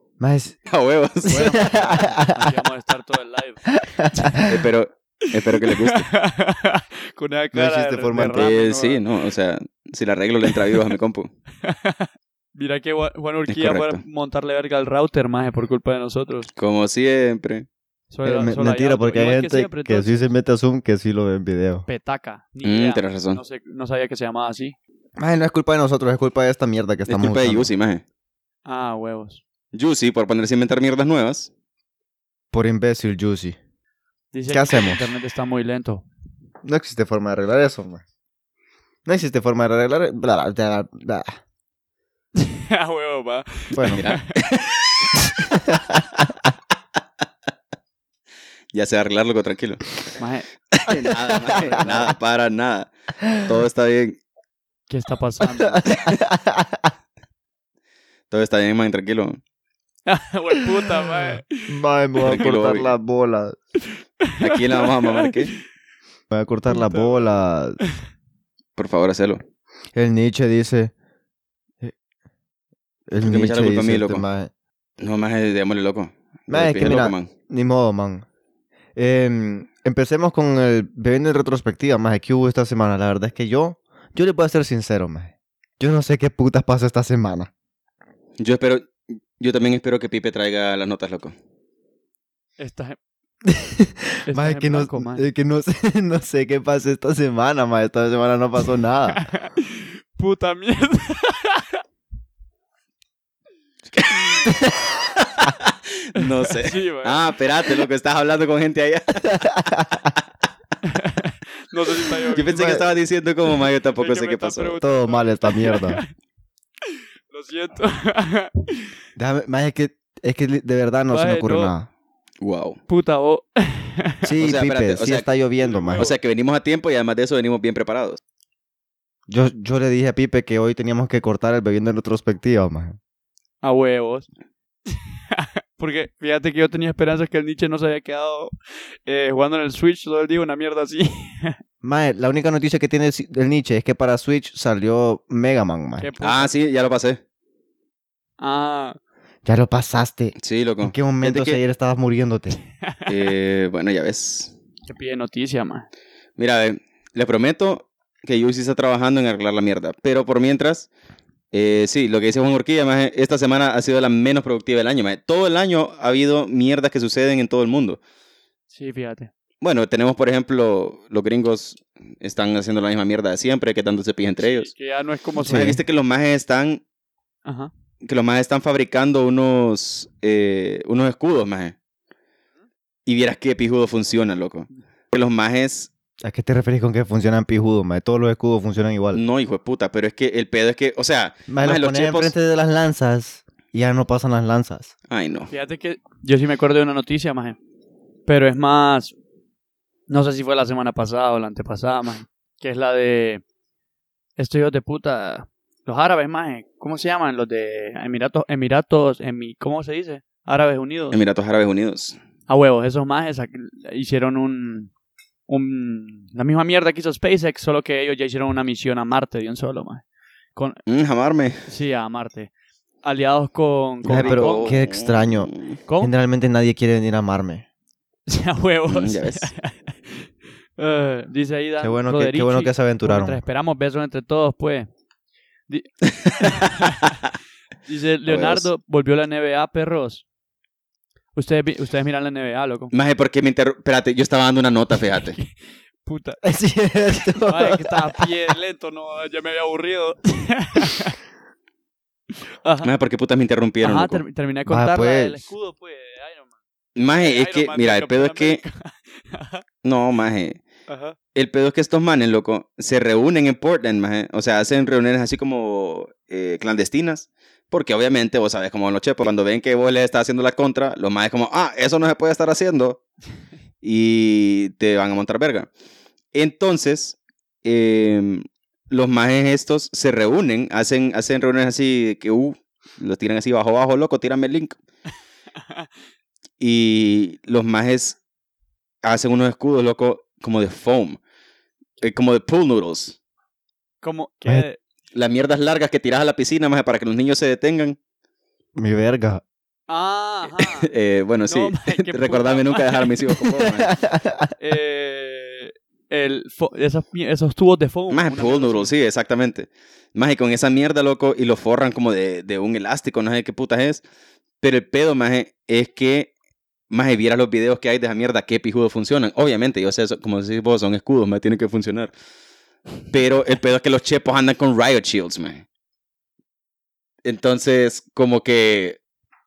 Más... A huevos. Bueno, así vamos a estar todo el live. espero, espero que le guste. Con una cara hiciste de- forma de antes. Eh, ramen, ¿no? sí, no, o sea, si la arreglo le entra vivos a mi compu. Mira que Gua- Juan Es Urquía fue a correcto. montarle verga al router, maje, por culpa de nosotros. Como siempre. Solo- Eh, me- solo mentira, audio. porque hay Igual gente que, siempre, entonces, sí se mete a Zoom que sí lo ve en video. Petaca. Ni Mm, idea. tienes razón. No, sé- no sabía que se llamaba así. Ay, no es culpa de nosotros, es culpa de esta mierda que Es estamos culpa de usando. Yusi, imagen. Ah, huevos. Yusi, por ponerse a inventar mierdas nuevas. Por imbécil, Juicy. Dice ¿Qué que hacemos? internet está muy lento. No existe forma de arreglar eso, man. No existe forma de arreglar... eh, bla, bla, bla, bla. ah, huevos, va. Bueno, Mira. ya se va a arreglar loco, tranquilo. Maje, nada, maje, nada, para nada. Todo está bien. ¿qué está pasando? Todo está bien, man, tranquilo. Hueputa, maje. Mae, me voy a Tranquilo, cortar Bobby. las bolas. Aquí la vamos a mamar, ¿qué? Me voy a cortar las Puta. bolas. Por favor, hacelo. El Nietzsche dice... eh, El ¿Por qué me echa la culpa Nietzsche a dice... mí, este loco? mae, No más, digámosle loco. Mae, es que Despide mira, loco, man. Ni modo, man. Em, empecemos con el bebiendo en retrospectiva, más que hubo esta semana. La verdad es que yo, yo le puedo ser sincero, más. Yo no sé qué putas pasó esta semana. Yo espero, yo también espero que Pipe traiga las notas, loco. Estás en... Más Estás es que, en no, blanco, maje. es que no sé, no sé qué pasó esta semana, más. Esta semana no pasó nada. Puta mierda. No sé. Sí, maje. Ah, espérate, loco, estás hablando con gente allá. No sé si está Yo pensé que estabas diciendo como, man, yo tampoco Es que sé me qué están pasó. preguntando. Todo mal esta mierda. Lo siento. Déjame, más es que, es que li- de verdad no se me Mae, ocurre no. nada. Wow. Puta, vos. Sí, O sea, Pipe, espérate, o sí sea- está lloviendo, más. O sea que venimos a tiempo y además de eso venimos bien preparados. yo, yo le dije a Pipe que hoy teníamos que cortar el bebiendo en retrospectiva, más. A huevos. Porque fíjate que yo tenía esperanzas que el Nietzsche no se había quedado eh, jugando en el Switch todo el día, una mierda así. Mae, la única noticia que tiene si- el Nietzsche es que para Switch salió Mega Man, mae. Qué puta. Ah, sí, ya lo pasé. Ah, Ya lo pasaste. Sí, loco. ¿En qué momento Fíjate si que- ayer estabas muriéndote? Eh, bueno, ya ves. te pide noticia, man. Mira, a ver, les prometo que Yusi está trabajando en arreglar la mierda. Pero por mientras, Eh, sí, lo que dice Juan Orquilla, maje, esta semana ha sido la menos productiva del año. maje. Todo el año ha habido mierdas que suceden en todo el mundo. Sí, fíjate. Bueno, tenemos, por ejemplo, los gringos están haciendo la misma mierda de siempre, que tanto se pija entre ellos. Que ya no es como... Sí. Maje, suena. Viste que los majes están, Ajá. que los majes están fabricando unos, eh, unos escudos, maje. Y vieras qué pijudo funciona, loco. Que los majes ¿A qué te referís con que funcionan pijudos, mae? Todos los escudos funcionan igual. No, hijo de puta, pero es que el pedo es que, o sea, Mm, Mae, Mae, los los pones chepos- enfrente de las lanzas y ya no pasan las lanzas. ay no. Fíjate que yo sí me acuerdo de una noticia, maje. Pero es más. No sé si fue la semana pasada o la antepasada, maje. Que es la de. Estos hijos de puta. Los árabes, maje. ¿Cómo se llaman? Los de Emiratos. Emiratos. Emi- ¿Cómo se dice? Árabes Unidos. Emiratos Árabes Unidos. A huevos, esos majes sac- hicieron un. un la misma mierda que hizo SpaceX, solo que ellos ya hicieron una misión a Marte de un solo, maje. Con, Mm, jamarme. sí, a Marte. Aliados con. con Ay, pero Hong Kong. qué extraño. Mm, ¿Cómo? Generalmente nadie quiere venir a amarme. a huevos. Mm, ya ves. Eh, dice ahí Dan "Pues, Qué bueno, que, qué bueno que se Mientras aventuraron. esperamos besos entre todos, pues. Di- dice Leonardo, volvió la NBA, perros. Ustedes, vi- ustedes miran la NBA, loco. Maje, porque me interrumpe. Espérate, yo estaba dando una nota, fíjate. Puta. Es cierto. Ay, que estaba a pie lento, no, ya me había aburrido. Ajá, Maje, ¿por qué putas me interrumpieron? Ajá, loco? ter- terminé de Va, contar pues. el escudo, pues, de Iron Man. Maje, es Iron que, Man, mira, el campeón pedo es que. Ajá, No, maje. ajá. El pedo es que estos manes, loco, se reúnen en Portland, maje. O sea, hacen reuniones así como eh, clandestinas. Porque obviamente, vos sabés cómo los chepos, cuando ven que vos les estás haciendo la contra, los majes como, ah, eso no se puede estar haciendo. Y te van a montar verga. Entonces, em, los majes estos se reúnen, hacen, hacen reuniones así de que, uh, los tiran así bajo, bajo, loco, tírame el link. y los majes hacen unos escudos, loco, como de foam, eh, como de pool noodles. Como Maje, que... Las mierdas largas que tiras a la piscina, maje, para que los niños se detengan. Mi verga. Ah, ajá. Eh, bueno, No, sí, maje, qué puta recordarme nunca dejar a mis hijos con vos, maje. eh, el fo- esos, esos tubos de foam. Más una pool mierda noodles, así. sí, exactamente. Más y con esa mierda, loco, y lo forran como de, de un elástico, no sé qué putas es. Pero el pedo, más es que, más vieras los videos que hay de esa mierda, qué pijudo funcionan. Obviamente, yo sé, eso, como decís vos, son escudos, me tienen que funcionar. Pero el pedo es que los chepos andan con riot shields, más. Entonces, como que